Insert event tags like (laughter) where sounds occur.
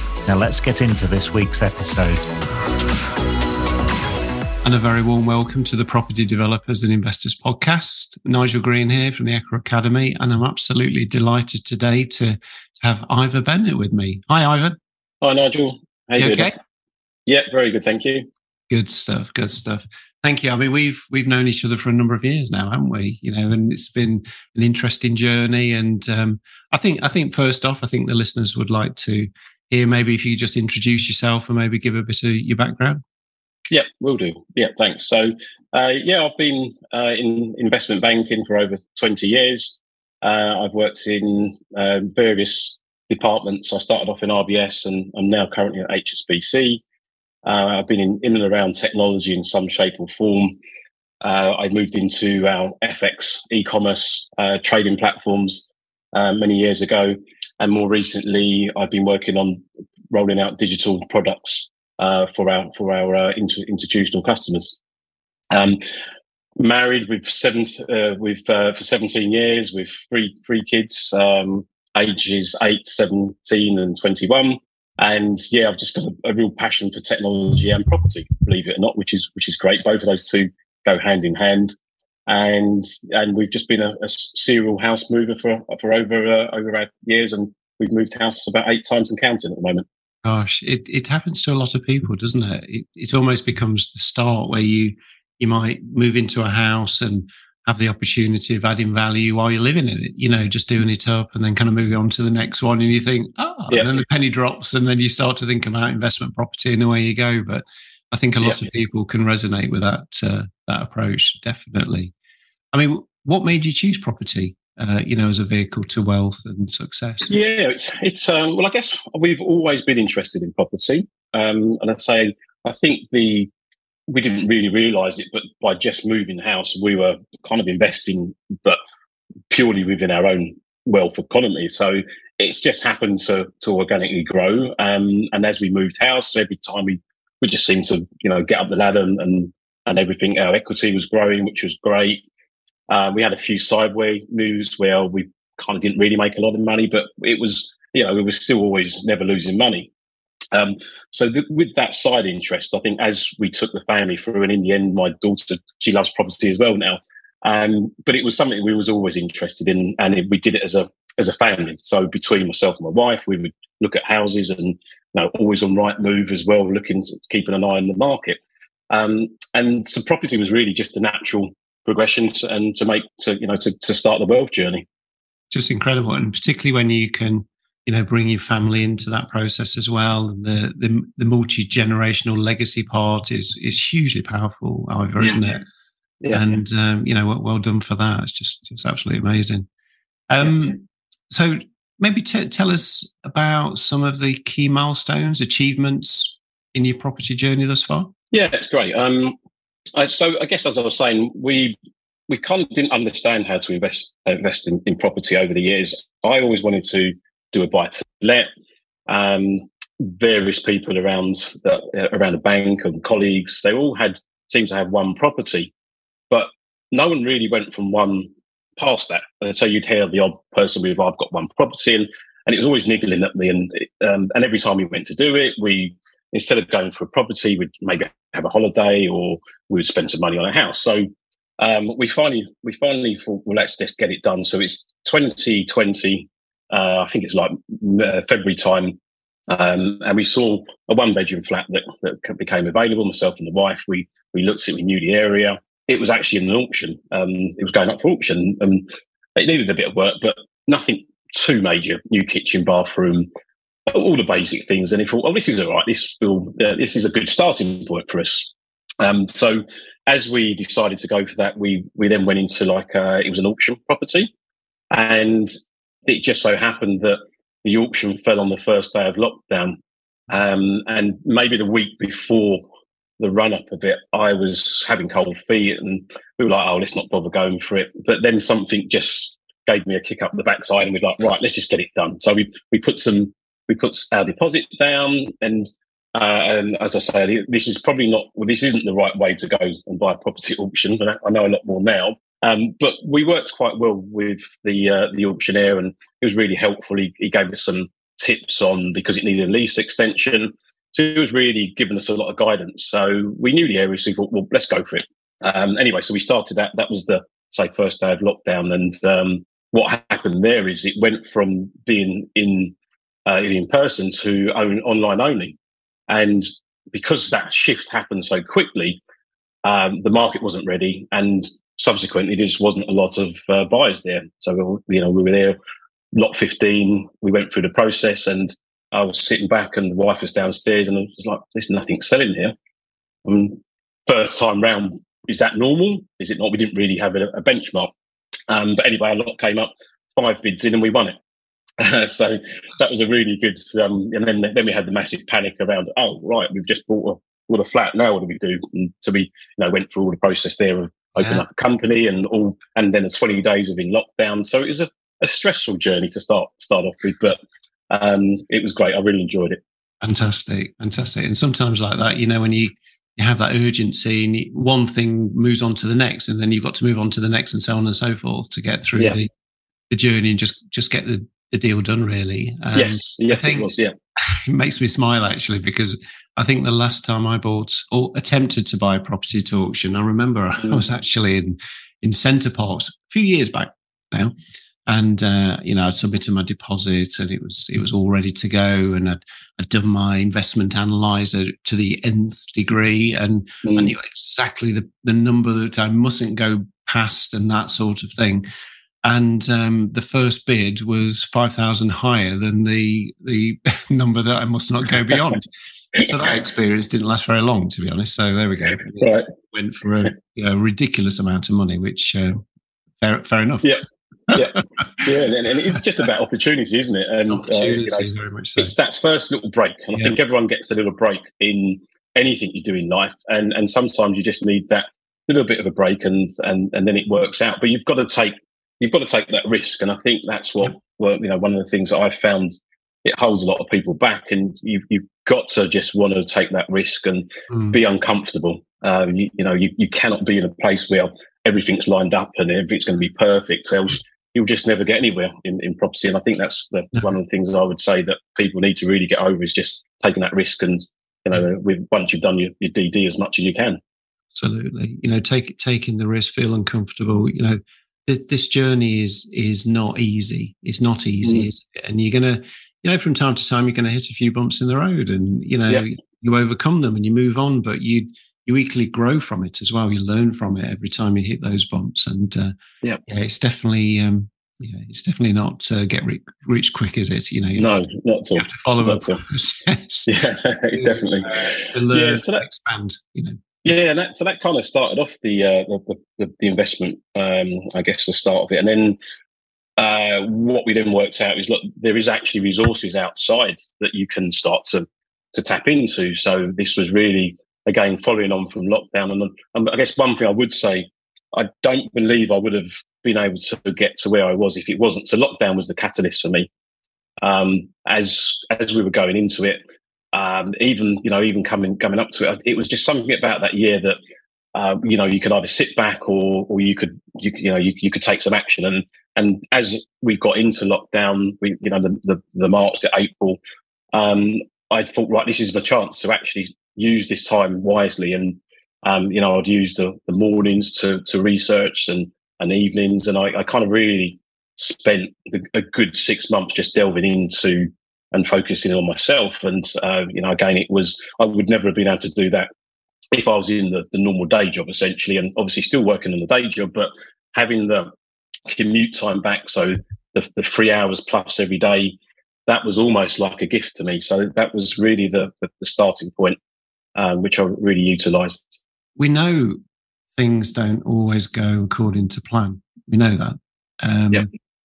Now, let's get into this week's episode. And a very warm welcome to the Property Developers and Investors podcast. Nigel Green here from the Echo Academy, and I'm absolutely delighted today to have Ivor Bennett with me. Hi, Ivor. Hi, Nigel. How you, you okay? Yeah, very good. Thank you. Good stuff. Good stuff. Thank you. I mean, we've we've known each other for a number of years now, haven't we? You know, and it's been an interesting journey. And um, I think I think first off, I think the listeners would like to hear maybe if you just introduce yourself and maybe give a bit of your background. Yeah, we'll do. Yeah, thanks. So, uh, yeah, I've been uh, in investment banking for over twenty years. Uh, I've worked in uh, various departments. I started off in RBS, and I'm now currently at HSBC. Uh, I've been in, in and around technology in some shape or form. Uh, I moved into our FX e-commerce uh, trading platforms uh, many years ago, and more recently, I've been working on rolling out digital products uh, for our for our uh, inter- institutional customers. Um, married with seven with for 17 years with three three kids, um, ages 8, 17, and 21 and yeah, I've just got a, a, real passion for technology and property, believe it or not, which is which is great. Both of those two go hand in hand, and and we've just been a, a serial house mover for for over uh, over our years, and we've moved houses about eight times and counting at the moment. Gosh, it, it happens to a lot of people, doesn't it? it? It almost becomes the start where you you might move into a house and have the opportunity of adding value while you're living in it, you know, just doing it up and then kind of moving on to the next one. And you think, oh, yeah. and then the penny drops and then you start to think about investment property and away you go. But I think a lot yeah. of people can resonate with that, uh, that approach. Definitely. I mean, what made you choose property? Uh, you know, as a vehicle to wealth and success. Yeah, it's it's um, well, I guess we've always been interested in property, um, and I say I think the we didn't really realize it, but by just moving house, we were kind of investing, but purely within our own wealth economy. So it's just happened to to organically grow. Um, and as we moved house, every time we we just seemed to you know get up the ladder and and, and everything. Our equity was growing, which was great. Uh, we had a few sideways moves where we kind of didn't really make a lot of money, but it was you know we were still always never losing money. Um, so th- with that side interest, I think as we took the family through, and in the end, my daughter she loves property as well now. Um, but it was something we was always interested in, and it, we did it as a as a family. So between myself and my wife, we would look at houses, and you know, always on Rightmove as well, looking keeping an eye on the market. Um, and so property was really just a natural progression, to, and to make to you know to, to start the wealth journey. Just incredible, and particularly when you can you know bring your family into that process as well. And the the, the multi-generational legacy part is is hugely powerful Ivor yeah. isn't it? Yeah. and um, you know well, well, done for that. It's just it's absolutely amazing. Um, so maybe t- tell us about some of the key milestones achievements in your property journey thus far. Yeah it's great. Um, I, so i guess as i was saying we we kind of didn't understand how to invest invest in, in property over the years. I always wanted to do a buy to let. Um, various people around the, around the bank and colleagues, they all had seemed to have one property, but no one really went from one past that. And so you'd hear the odd person with, "I've got one property," and and it was always niggling at me. And um, and every time we went to do it, we instead of going for a property, we'd maybe have a holiday or we would spend some money on a house. So um, we finally we finally thought, well, let's just get it done. So it's 2020 uh, I think it's like uh, February time. Um, and we saw a one bedroom flat that, that became available. Myself and the wife, we we looked at it, we knew the area. It was actually in an auction. Um, it was going up for auction, and it needed a bit of work, but nothing too major. New kitchen, bathroom, all the basic things. And he thought, "Oh, this is all right. This will, uh, this is a good starting point for us." Um, so, as we decided to go for that, we we then went into like uh, it was an auction property, and it just so happened that the auction fell on the first day of lockdown. Um, and maybe the week before the run up of it, I was having cold feet and we were like, oh, let's not bother going for it. But then something just gave me a kick up the backside and we are like, right, let's just get it done. So we, we put some, we put our deposit down and Uh, and as I say, this is probably not, well, this isn't the right way to go and buy a property auction. I know a lot more now. Um, but we worked quite well with the uh, the auctioneer, and he was really helpful. He, he gave us some tips on because it needed a lease extension. So he was really giving us a lot of guidance. So we knew the area, so we thought, well, let's go for it. Um, anyway, so we started that. That was the say first day of lockdown, and um, what happened there is it went from being in uh, in person to own online only, and because that shift happened so quickly, um, the market wasn't ready, and subsequently there just wasn't a lot of uh, buyers there. So you know we were there, lot fifteen. We went through the process, and I was sitting back, and the wife was downstairs, and I was like, "There's nothing selling here." And first time round, is that normal? Is it not? We didn't really have a, a benchmark. Um, but anyway, a lot came up, five bids in, and we won it. (laughs) so that was a really good. Um, and then then we had the massive panic around. Oh right, we've just bought a, bought a flat. Now what do we do? And so we you know went through all the process there of opening yeah. up a company and all, and then the twenty days of in lockdown. So it was a, a stressful journey to start start off with, but um, it was great. I really enjoyed it. Fantastic, fantastic. And sometimes like that, you know, when you you have that urgency and one thing moves on to the next and then you've got to move on to the next and so on and so forth to get through yeah. the, the journey and just just get the, the deal done really um, yes yes I think it was yeah (laughs) it makes me smile actually because i think the last time i bought or attempted to buy a property to auction i remember mm. i was actually in in center parcs a few years back now and uh, you know I submitted my deposit and it was it was all ready to go and I'd, I'd done my investment analyzer to the nth degree and mm. I knew exactly the, the number that I mustn't go past and that sort of thing and um, the first bid was 5000 higher than the the (laughs) number that I must not go beyond (laughs) so that experience didn't last very long to be honest so there we go right. went for a, a, ridiculous amount of money which uh, fair, fair enough yeah yeah, yeah, and, and, it's just about opportunity, isn't it? And uh, you know, very much so. it's that first little break, and I think everyone gets a little break in anything you do in life, and and sometimes you just need that little bit of a break, and and and then it works out. But you've got to take you've got to take that risk, and I think that's what well, you know one of the things that I've found it holds a lot of people back, and you've you've got to just want to take that risk and mm. be uncomfortable. Uh, you, you know, you, you cannot be in a place where everything's lined up and everything's going to be perfect. Else you'll just never get anywhere in, in property. And I think that's the, one of the things I would say that people need to really get over is just taking that risk and you know with once you've done your, your DD as much as you can. Absolutely, you know, take taking the risk, feel uncomfortable. You know, th- this journey is is not easy. It's not easy, mm. and you're gonna, you know, from time to time you're gonna hit a few bumps in the road, and you know, yeah. you overcome them and you move on. But you you equally grow from it as well. You learn from it every time you hit those bumps, and uh, yeah, yeah, it's definitely um, yeah, it's definitely not uh, get re- rich quick, is it? You know, you no, to, not at all. You have to follow not up. yes. (laughs) Yeah, (laughs) definitely. Uh, to learn, yeah, so that, expand. You know. Yeah, and that, so that kind of started off the uh, the, the, the, investment. Um, I guess the start of it, and then uh, what we then worked out is look, there is actually resources outside that you can start to to tap into. So this was really again, following on from lockdown. And, and I guess one thing I would say, I don't believe I would have been able to get to where I was if it wasn't. So lockdown was the catalyst for me. Um, as as we were going into it, um, even you know, even coming coming up to it, it was just something about that year that uh, you know you could either sit back or or you could you, you know you, you could take some action. And and as we got into lockdown, we you know the the, the March to April, um, I thought right, this is my chance to actually use this time wisely. And um, you know, I'd use the, the mornings to to research and and evenings, and I, I kind of really spent a good six months just delving into and focusing on myself. And uh, you know, again, it was I would never have been able to do that if I was in the, the normal day job, essentially, and obviously still working in the day job, but having the commute time back, so the, the three hours plus every day, that was almost like a gift to me. So that was really the, the, the starting point um, which I really utilised. We know things don't always go according to plan. We know that. Um, yep.